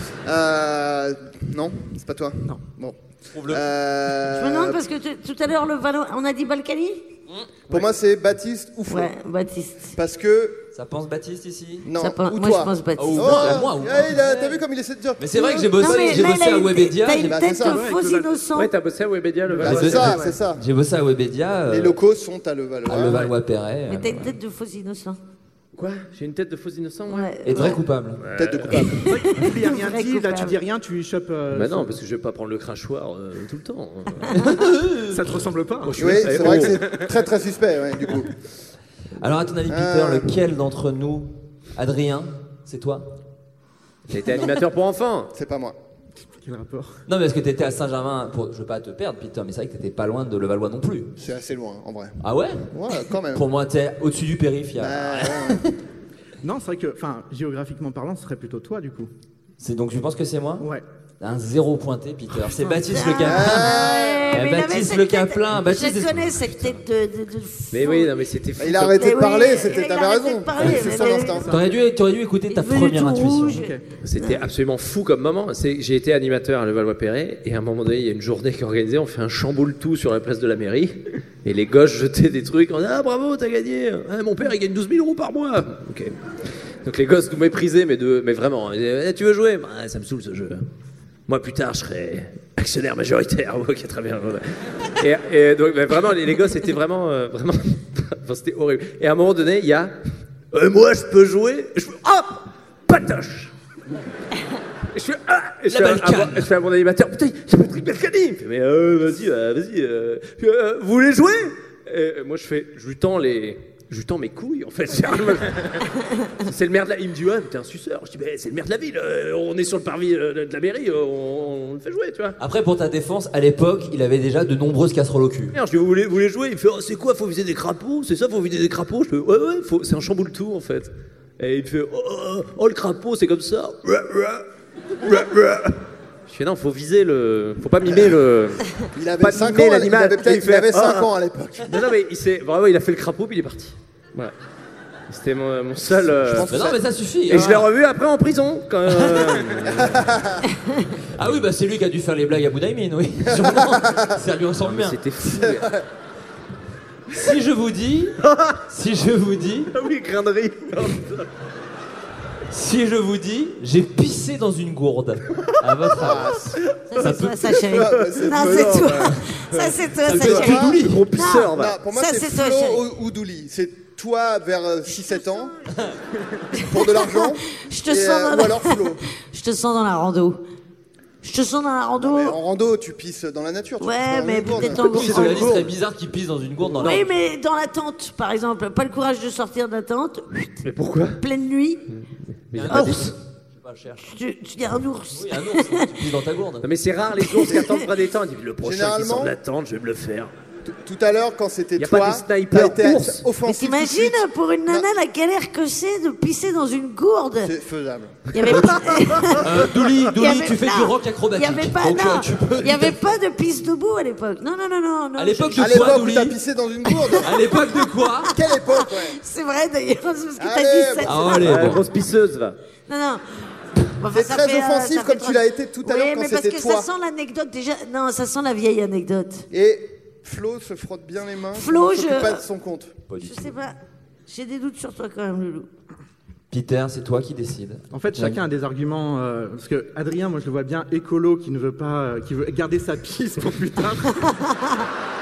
Euh, non, c'est pas toi. Non. Bon. Euh, Je me demande parce que tu- tout à l'heure, le Valo- on a dit Balkany Pour moi, c'est Baptiste ou Flo. Ouais, Baptiste. Parce que. Ça pense Baptiste ici Non, Ça pense- ou moi, toi. je pense Baptiste. Oh, Ah, moi, ou moi. eh, il a- T'as vu comme il essaie de dire. Mais c'est vrai que j'ai bossé- Non, mais j'ai là, bossé il a à une- Webedia, t'as une j'ai- tête de faux innocent. Ouais, t'as bossé à Webedia, le C'est ça, c'est ça. J'ai bossé à Webedia. euh, Les locaux sont à Levallois. À Levallois-Perret. Mais t'as une tête de faux innocent. Quoi J'ai une tête de faux innocent, moi Et de vrai coupable. Tête de coupable. Il y a rien Vrai dit, là tu coupable. dis rien, tu chopes. euh, Bah non, son- parce que je vais pas prendre le crachoir euh, tout le temps. ça te ressemble pas. Moi, je suis Oui, resté- c'est vrai Oh. que c'est très très suspect, ouais, du coup. Alors, à ton avis, Peter, Euh. lequel d'entre nous Adrien, c'est toi T'étais animateur pour enfants. C'est pas moi. Quel rapport Non, mais est-ce que t'étais à Saint-Germain pour... Je veux pas te perdre, Peter, mais c'est vrai que t'étais pas loin de Levallois non plus. C'est assez loin, en vrai. Ah ouais Ouais, quand même. Pour moi, t'es au-dessus du périph'. il y a- Bah, Non, c'est vrai que, enfin, géographiquement parlant, ce serait plutôt toi du coup. C'est donc tu penses que c'est moi Ouais. Un zéro pointé, Peter. C'est Baptiste Le Ouais, mais Caplin. non, Eh, mais Baptiste cette Le tête- Caplin. Baptiste, Je connais cette tête de. de- de faux. Mais oui, non, mais c'était Ah, fou. Il a arrêté Mais de oui, parler, mais c'était il a t'avais arrêté raison. de parler, C'est mais- son instinct. T'aurais dû, t'aurais dû écouter ta première intuition. C'était absolument fou comme moment. C'est- J'ai été animateur à Levallois-Perret et à un moment donné, il y a une journée qui est organisée, on fait un chamboule tout sur la place de la mairie et les gauches jetaient des trucs. On dit Ah bravo, t'as gagné Ah, Mon père, il gagne 12 000 euros par mois Ok. Donc les gosses nous méprisaient, mais, de, mais vraiment. Ils disaient, Eh, tu veux jouer Bah, Ça me saoule ce jeu. Moi, plus tard, je serai actionnaire majoritaire. Ok, très bien. euh. Et, et donc, mais vraiment, les, les gosses étaient vraiment. euh, vraiment enfin, C'était horrible. Et à un moment donné, il y a Euh, Moi, je peux jouer je... Hop Patoche et je fais, ah Et La je, fais à- Balkane. à mon- je fais à mon animateur, putain, c'est Patrick Balkany Il me fait, mais euh, vas-y, euh, vas-y. euh. Je fais, Euh, vous voulez jouer Et Moi, je fais, je lui tends les... Je lui tends mes couilles, en fait. c'est le maire de la... Il me dit, ouais, mais t'es un suceur. Je dis, mais c'est le maire de la ville. euh, on est sur le parvis euh, de la mairie. euh, On, on le fait jouer, tu vois. Après, pour ta défense, à l'époque, il avait déjà de nombreuses casseroles au cul. Merde, je dis, vous voulez, vous voulez jouer Il me fait, oh, c'est quoi Faut viser des crapauds C'est ça, faut viser des crapauds Je fais, ouais, ouais, faut- c'est un chamboule tout, en fait. Et il me fait, oh, oh, oh, le crapaud, c'est comme ça. Ouah, ouah. Ouah, ouah. Je fais, non, faut viser le. Faut pas mimer le. Il avait pas 5 ans, mimer il avait Et peut-être fait, il avait ah, 5 ah. ans à l'époque. Non, non, mais il, s'est- vraiment, il a fait le crapaud, puis il est parti. Voilà. C'était mon, mon seul. euh, pense que Mais non, ça- mais ça suffit, Et hein. je l'ai revu après en prison. Quand, euh, Ah oui, bah c'est lui qui a dû faire les blagues à Boudaimin, oui. Sûrement. Ça lui ressemble bien. C'était fou. Si je vous dis, si je vous dis, Ah oui, grain de riz. si je vous dis, j'ai pissé dans une gourde. À votre avis. Ça, c'est peut- toi, ça, chérie. Ah, bah, c'est Non, Flo, c'est toi. ouais. Ça, c'est toi, ça, peut être chérie. Douli, gros pisseur, Non, va. Pour moi, Ça, c'est c'est toi, chérie. Flo ou, ou Douli. C'est toi vers 6-7 ans, pour de l'argent. Je te et, sens euh, dans Ou la- alors Flo. Je te sens dans la rando. Je te sens dans la rando. En rando, tu pisses dans la nature. tu Ouais, pisses dans une mais gourde. peut-être en Cela dit, ce serait bizarre qu'il pisse dans une gourde dans la- Oui, mais dans la tente, par exemple. Pas le courage de sortir de la tente. Mais pourquoi Pleine nuit. Mais j'ai Un pas dit- ours. Bah, cherche. Tu, tu y a un ours. Oui, un ours, tu pisses dans ta gourde. Non, mais c'est rare les ours qui attendent près des temps. Ils disent, le prochain qui Généralement- sort de la tente, je vais me le faire. Tout à l'heure, quand c'était Y a toi, pas des snipers t'as été ours. Mais offensif. tout de t'imagines suite. pour une nana la galère que c'est de pisser dans une gourde. C'est faisable. Il y avait pas. Euh, Douli, Il y Douli, avait- tu fais du non. rock Il acrobatique. n'y avait pas, Donc, euh, non. tu peux- Il y avait pas de pisse debout à l'époque. Non, non, non, non. non. À l'époque À de quoi, l'époque où Douli t'as pissé dans une gourde. À l'époque de quoi Quelle époque, ouais. C'est vrai d'ailleurs, parce que t'as Allez, dit ça. Ah, allez, Ah, bon. grosse pisseuse, va. Non, non. Bon, enfin, C'est ça très fait, euh, offensif ça fait comme trois- tu l'as été tout à l'heure Oui, quand mais parce c'était que toi. ça sent l'anecdote déjà. Non, ça sent la vieille anecdote. Et Flo se frotte bien les mains. Flo, il s'occupe je- pas de son compte. Je sais pas. J'ai des doutes sur toi quand même, Loulou. Peter, c'est toi qui décides. En fait, chacun a des arguments. euh, parce que Adrien, moi, je le vois bien écolo qui ne veut pas, euh, qui veut garder sa piste pour plus tard.